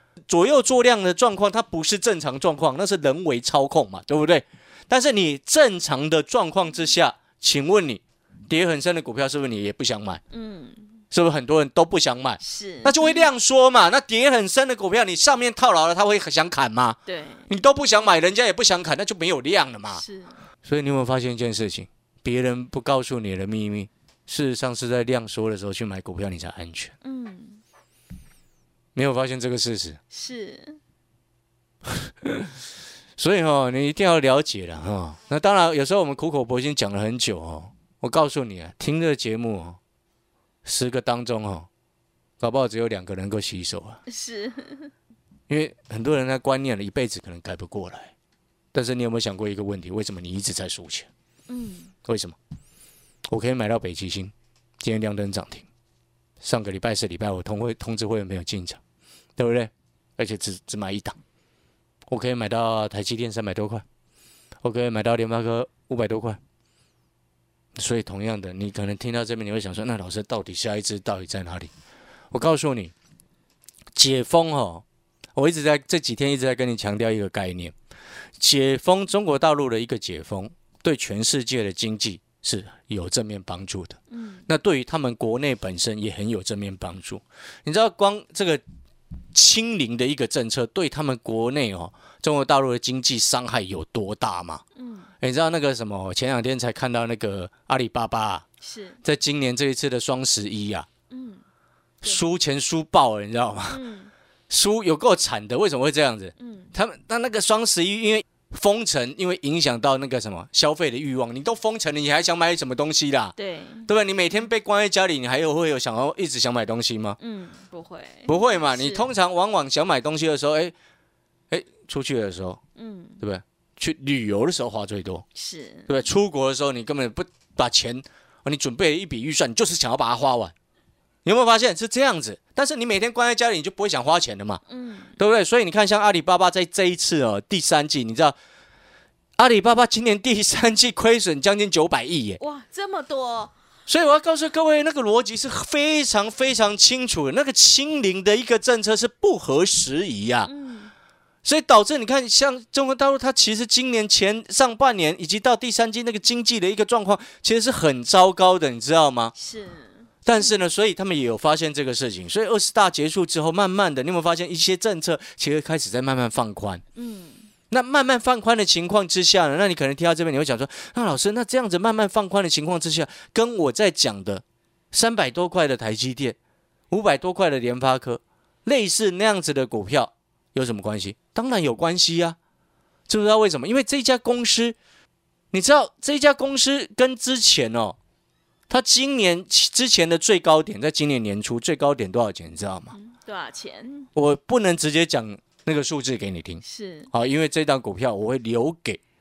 左右做量的状况它不是正常状况，那是人为操控嘛，对不对？但是你正常的状况之下，请问你跌很深的股票是不是你也不想买？嗯，是不是很多人都不想买？是，那就会量缩嘛。那跌很深的股票，你上面套牢了，他会想砍吗？对，你都不想买，人家也不想砍，那就没有量了嘛。是，所以你有没有发现一件事情？别人不告诉你的秘密，事实上是在量缩的时候去买股票，你才安全。嗯，你有发现这个事实？是，所以哦，你一定要了解了哈、哦。那当然，有时候我们苦口婆心讲了很久哦。我告诉你啊，听这个节目哦，十个当中哦，搞不好只有两个能够洗手啊。是，因为很多人的观念了一辈子可能改不过来。但是你有没有想过一个问题？为什么你一直在输钱？嗯，为什么？我可以买到北极星，今天亮灯涨停。上个礼拜是礼拜我通会通知会员朋友进场，对不对？而且只只买一档，我可以买到台积电三百多块，我可以买到联发科五百多块。所以同样的，你可能听到这边你会想说，那老师到底下一只到底在哪里？我告诉你，解封哦，我一直在这几天一直在跟你强调一个概念，解封中国大陆的一个解封，对全世界的经济是有正面帮助的。嗯，那对于他们国内本身也很有正面帮助。你知道，光这个清零的一个政策，对他们国内哦，中国大陆的经济伤害有多大吗？嗯，你知道那个什么？前两天才看到那个阿里巴巴啊、是，在今年这一次的双十一啊，嗯，对输钱输爆了，你知道吗？嗯，输有够惨的，为什么会这样子？嗯，他们那那个双十一因为封城，因为影响到那个什么消费的欲望，你都封城了，你还想买什么东西啦？对，对不对？你每天被关在家里，你还有会有想要一直想买东西吗？嗯，不会，不会嘛，是你通常往往想买东西的时候，哎哎，出去的时候，嗯，对不对？去旅游的时候花最多，是对，不对？出国的时候你根本不把钱，哦你准备了一笔预算，你就是想要把它花完。你有没有发现是这样子？但是你每天关在家里，你就不会想花钱了嘛？嗯，对不对？所以你看，像阿里巴巴在这一次哦，第三季，你知道阿里巴巴今年第三季亏损将近九百亿耶。哇，这么多，所以我要告诉各位，那个逻辑是非常非常清楚的，那个清零的一个政策是不合时宜啊。嗯，所以导致你看，像中国大陆，它其实今年前上半年以及到第三季那个经济的一个状况，其实是很糟糕的，你知道吗？是，但是呢，所以他们也有发现这个事情，所以二十大结束之后，慢慢的，你有没有发现一些政策其实开始在慢慢放宽？嗯，那慢慢放宽的情况之下呢，那你可能听到这边你会想说，那老师，那这样子慢慢放宽的情况之下，跟我在讲的三百多块的台积电、五百多块的联发科，类似那样子的股票有什么关系？当然有关系啊，知不知道为什么？因为这家公司，你知道这家公司跟之前哦，它今年之前的最高点，在今年年初最高点多少钱，你知道吗？多少钱？我不能直接讲那个数字给你听。是，好，因为这档股票我会留给